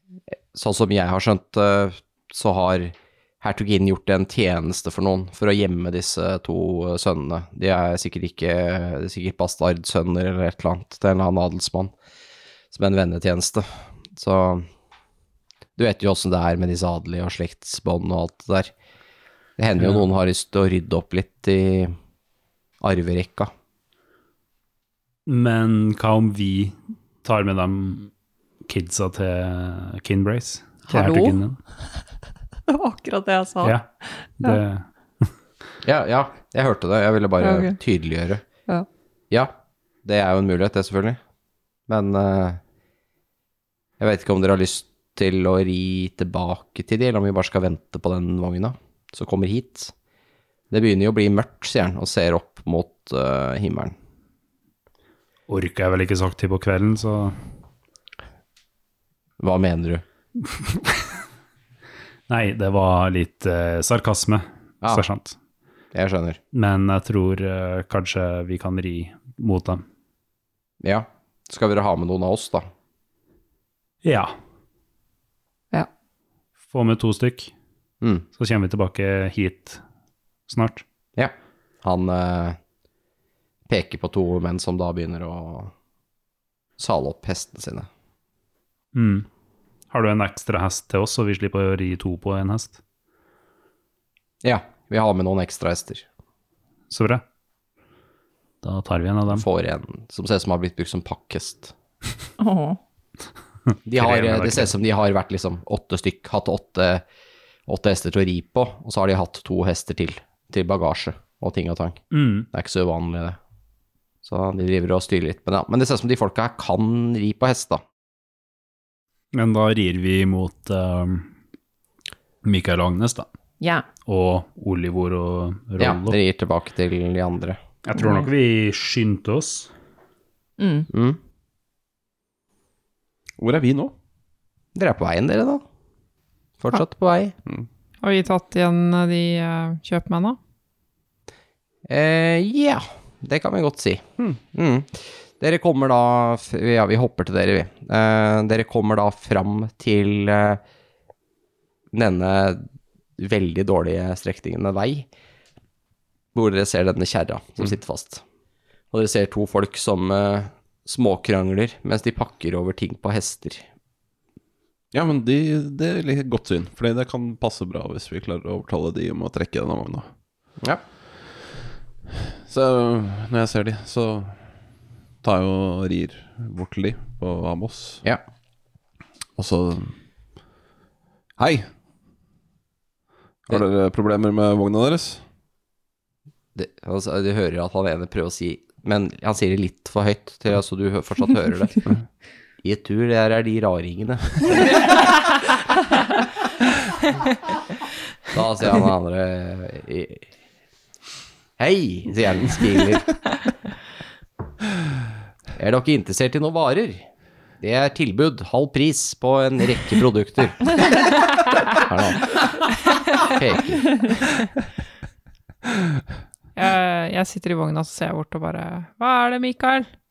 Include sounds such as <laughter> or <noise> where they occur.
Sånn som jeg har skjønt det, så har hertuginnen gjort en tjeneste for noen for å gjemme disse to sønnene. De er sikkert ikke er sikkert bastardsønner eller et eller annet til en eller annen adelsmann, som en vennetjeneste. Så du vet jo åssen det er med disse adelige og slektsbånd og alt det der. Det hender jo noen har lyst til å rydde opp litt i arverekka. Men hva om vi tar med dem kidsa til Kinbrace? Til Hallo? Det <laughs> var akkurat det jeg sa. Ja. Det, Ja, ja, jeg hørte det. Jeg ville bare Ja, ok. tydeliggjøre. Ja. Ja, det er jo en mulighet, det, selvfølgelig. Men uh, jeg vet ikke om dere har lyst til å ri tilbake til de, eller om vi bare skal vente på den vogna som kommer hit. Det begynner jo å bli mørkt, sier han, og ser opp mot uh, himmelen. orker jeg vel ikke sagt til på kvelden, så Hva mener du? <laughs> Nei, det var litt eh, sarkasme, Ja. sersjant. Jeg skjønner. Men jeg tror eh, kanskje vi kan ri mot dem. Ja. Skal dere ha med noen av oss, da? Ja. Ja. Få med to stykk, Mm. så kommer vi tilbake hit snart. Ja. Han eh, peker på to menn som da begynner å sale opp hestene sine. Mm. Har du en ekstra hest til oss, så vi slipper å ri to på en hest? Ja, vi har med noen ekstra hester. Så bra. Da tar vi en av dem. Får en som ser ut som har blitt brukt som pakkhest. <laughs> Åh. De har, det ser ut som de har vært liksom åtte stykk, hatt åtte, åtte hester til å ri på, og så har de hatt to hester til, til bagasje og ting og tang. Mm. Det er ikke så uvanlig, det. Så de driver og styrer litt. Men, ja, men det ser ut som de folka her kan ri på hest, da. Men da rir vi mot eh, Mikael Agnes, da. Ja. Og Olivor og Rollo. Ja, det dere gir tilbake til de andre. Jeg tror nok vi skyndte oss. Mm. Mm. Hvor er vi nå? Dere er på veien, dere, da. Fortsatt på vei. Har vi tatt igjen de uh, kjøpmennene? Eh, ja, det kan vi godt si. Mm. Dere kommer da Ja, vi hopper til dere, vi. Uh, dere kommer da fram til uh, denne veldig dårlige strekningen med vei, hvor dere ser denne kjerra som sitter fast. Og dere ser to folk som uh, småkrangler mens de pakker over ting på hester. Ja, men de, det er godt syn, Fordi det kan passe bra hvis vi klarer å overtale de om å trekke denne vogna. Ja. Så når jeg ser de, så tar jo og rir bort til de på Amos. Ja. Og så Hei! Har dere problemer med vogna deres? Det, altså, du hører at han ene prøver å si Men han sier det litt for høyt til så du hø- fortsatt hører det. <laughs> I et tur, der er de raringene. <laughs> da sier han andre i- Hei, sier han, smiler. <laughs> Er dere interessert i noen varer? Det er tilbud, halv pris på en rekke produkter. <laughs> Her da. Peker. Jeg, jeg sitter i vogna så ser jeg bort og bare Hva er det, Mikael?